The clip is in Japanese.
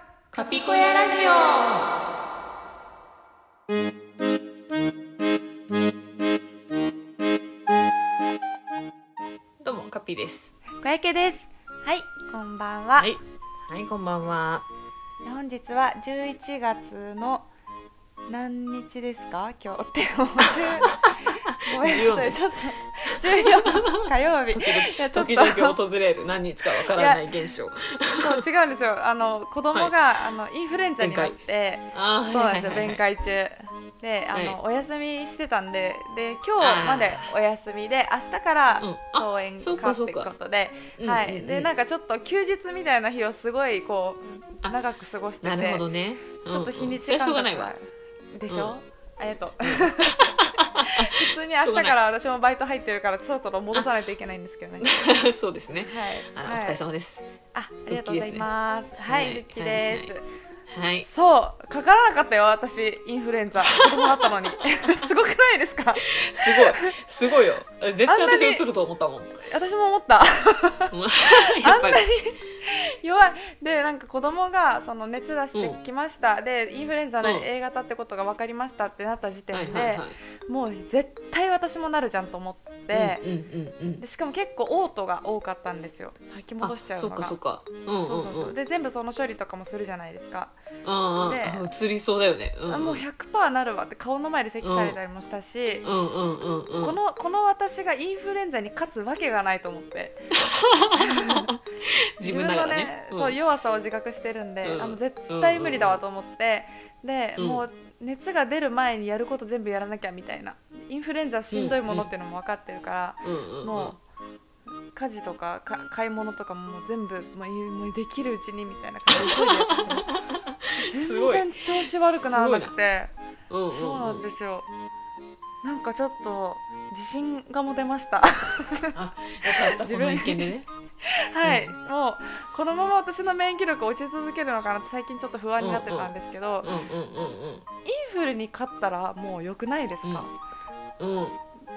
カピコヤラジオ。どうもカピです。小焼です。はいこんばんは、はい。はいこんばんは。本日は11月の何日ですか？今日ってもう。10ごめんなさい。14ちょっと 14火曜日。時々訪れる。何日かわからない現象。そう違うんですよ。あの子供が、あのインフルエンザになってそうなんですよはいはいはい弁会中。であの、はい。お休みしてたんでで今日までお休みで明日からうん。あ登園そうかってかそうかことで、うんはい、うん。うんでなんかちょっと休日みたいな日をすごいこうあ長く過ごしててなるほどね。ちょっと日にうんうんそれち感覚はしょうがないわ。がでしょ、うん。ありがと。う普通に明日から私もバイト入ってるからそろそろ戻さないといけないんですけどね。そうですね。はい、あの、はい。お疲れ様です。あありがとうございます。はい、はいルッキーです、はいはい。そうかからなかったよ私インフルエンザ。子供だったのに。すごくないですか？すごい。すごいよ。絶対私映ると思ったもん。私も思った。やっぱり 弱い。でなんか子供がその熱出してきました、でインフルエンザのうん。A 型ってことが分かりましたってなった時点で、もう絶対私もなるじゃんと思って、しかも結構嘔吐が多かったんですよ。吐き戻しちゃうのが。あそっかそっか。うんうんそうそうそう。うんで全部その処理とかもするじゃないですか、あであ映りそうだよね。うんあもう100%なるわって顔の前で咳されたりもしたし、うん。うんうんうんこのこの私がインフルエンザに勝つわけがないと思って。自分のねうん。そう弱さを自覚してるんで、うん。あの絶対無理だわと思って、で、うん。もう熱が出る前にやること全部やらなきゃみたいなインフルエンザしんどいものっていうのも分かってるから、うんうんうん。もう家事とかか買い物とかももう全部もうできるうちにみたいな感じで全然調子悪くならなくて。うんうんうん。そうなんですよ。なんかちょっと自信が持てました。あよかったこの一件でね。はい、うん。もうこのまま私の免疫力落ち続けるのかなって最近ちょっと不安になってたんですけど、うんうんインフルに勝ったらもう良くないですか、うん。うんっ